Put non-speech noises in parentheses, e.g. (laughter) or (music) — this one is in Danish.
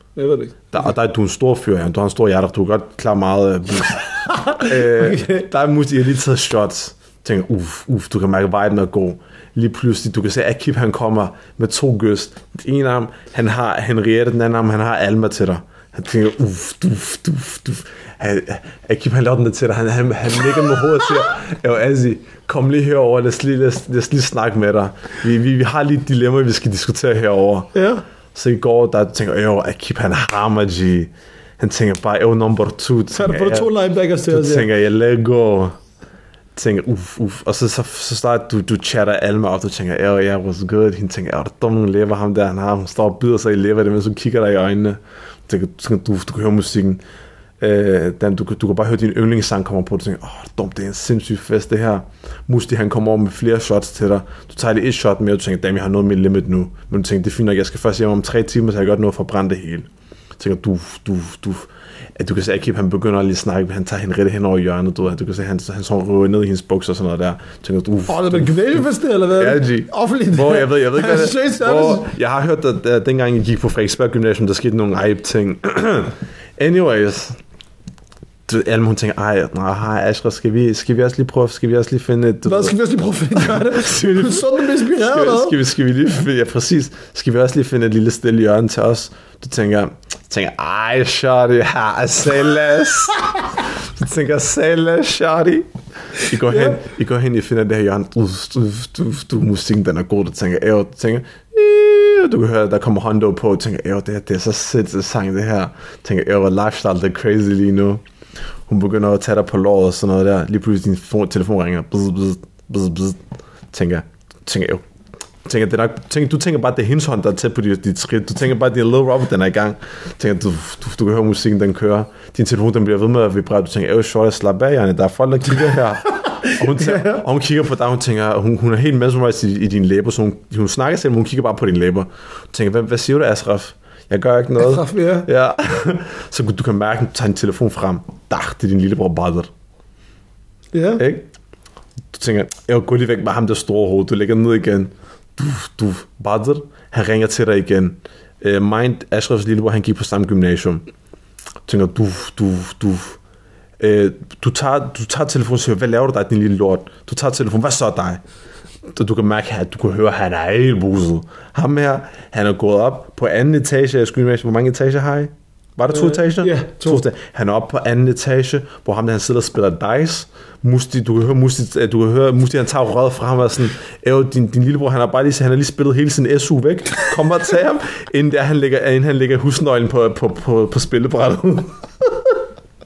Jeg ved det ikke. Der, og der er du er en stor fyr, ja. du har en stor hjerte, du kan godt klare meget. Øh, bus. øh, Der er Musti, har lige taget shots. Tænker, uff, uff, du kan mærke, viben er god. Lige pludselig, du kan se, at Akib han kommer med to gøs. Den ene arm, han har Henriette, den anden arm, han har Alma til dig. Han tænker, uff, duf, duf, duf. Han, Akib, han laver den der til dig. Han, han, han ligger med hovedet og siger, jo, Azzi, kom lige herover, lad os lige, lad os, lad os lige snakke med dig. Vi, vi, vi har lige et dilemma, vi skal diskutere herover. Ja. Så i går, der tænker jeg, jo, Akib, han hammer, G. Han tænker bare, jo, oh, number two. Så er der både to linebackers til Du os. ja. tænker, jeg lader gå. Tænker, uff, uff. Og så, så, så starter du, du chatter Alma op, du tænker, ja, yeah, was good. Hende tænker, er du dum, hun lever ham der, han har. Hun står og bider sig i lever, det mens hun kigger dig i øjnene. Du tænker, du, tænker, du, du kan høre musikken. Øh, den, du, kan- du kan bare høre, din yndlingssang kommer på. Du tænker, åh, oh, dumt, det er en sindssyg fest, det her. Musti, han kommer over med flere shots til dig. Du tager det et shot med, og du tænker, damn, jeg har nået mit limit nu. Men du tænker, det er fint nok, jeg skal først hjem om tre timer, så jeg kan godt nå at forbrænde det hele. Jeg tænker, du, du, du, at du kan se, at Akib, han begynder at lige snakke, han tager Henriette hen over hjørnet, du, ved. du kan se, han, han så røver ned i hendes bukser og sådan noget der. Jeg tænker, du, Åh, det er en gymnasiefest, eller hvad? Ja, G. Offentligt. Hvor jeg ved, jeg ved (laughs) ikke, det hvad det hvor, Jeg har hørt, at, at dengang jeg gik på Frederiksberg Gymnasium, der skete nogle hype ting. (clears throat) Anyways. Du, ved, Alma, hun tænker, ej, nej, hej, Ashra, skal vi, skal vi også lige prøve, skal vi også lige finde et... du Hvad ved- skal vi også lige prøve at finde gøre det? (laughs) Skal vi- Sådan er du inspireret, skal, eller hvad? skal, vi, skal vi lige finde, ja, præcis. Skal vi også lige finde et lille stille hjørne til os? Du tænker, tænker ej, shawty, (laughs) ah, her er Salas. Du tænker, Salas, shawty. I går hen, I går hen, I finder det her hjørne. Du, du, du, du musikken, den er god. Du tænker, æv, du tænker, "Ih", og du kan høre, der kommer Hondo på, og tænker, æv, det, her, det er så sindssygt sang, det her. Du tænker, æv, hvor lifestyle, det er crazy lige nu. Hun begynder at tage dig på låret og sådan noget der. Lige pludselig din fo- telefon ringer. Bzz, bzz, bzz, bzz. Tænker, tænker, æv, tænker, det er nok, tænker, du tænker bare, at det er hendes hånd, der er tæt på dit, dit skridt. Du tænker bare, at det er Lil Robert, den er i gang. Tænker, du, du, du kan høre musikken, den kører. Din telefon, den bliver ved med at vibrere. Du tænker, øh, short, slap af, Janne. Der er folk, der kigger her. Og hun, tænker, og hun kigger på dig, hun tænker, hun, hun er helt mesmerized i, i dine læber, så hun, hun snakker selv, men hun kigger bare på dine læber. Hun tænker, hvad, hvad siger du, Asraf? Jeg gør ikke noget. Ashraf, ja. ja. (laughs) så du kan mærke, at hun tager en telefon frem. Dah, det er din lillebror Badr. Ja. (laughs) Ikke? Du tænker, jeg går lige væk med ham der store hoved. Du lægger ned igen. Du, du, Badr, han ringer til dig igen. Uh, Mind, Ashrafs lillebror, han gik på samme gymnasium. Du tænker, du, du, du. Uh, du, tager, du tager telefonen og siger, hvad laver du dig, din lille lort? Du tager telefonen, hvad så dig? Så du kan mærke, at du kan høre, at han er helt buset. Ham her, han er gået op på anden etage af gymnasiet. Hvor mange etager har I? Var der to Øh, etager? ja, to. etager. Han er oppe på anden etage, hvor ham der, han sidder og spiller dice. Musti, du kan høre, Musti, øh, du kan høre, Musti han tager røret fra ham og er sådan, Æv, din, din lillebror, han har bare lige, han har lige spillet hele sin SU væk. Kom og tag ham, inden, der, han lægger, inden han lægger husnøglen på, på, på, på spillebrættet.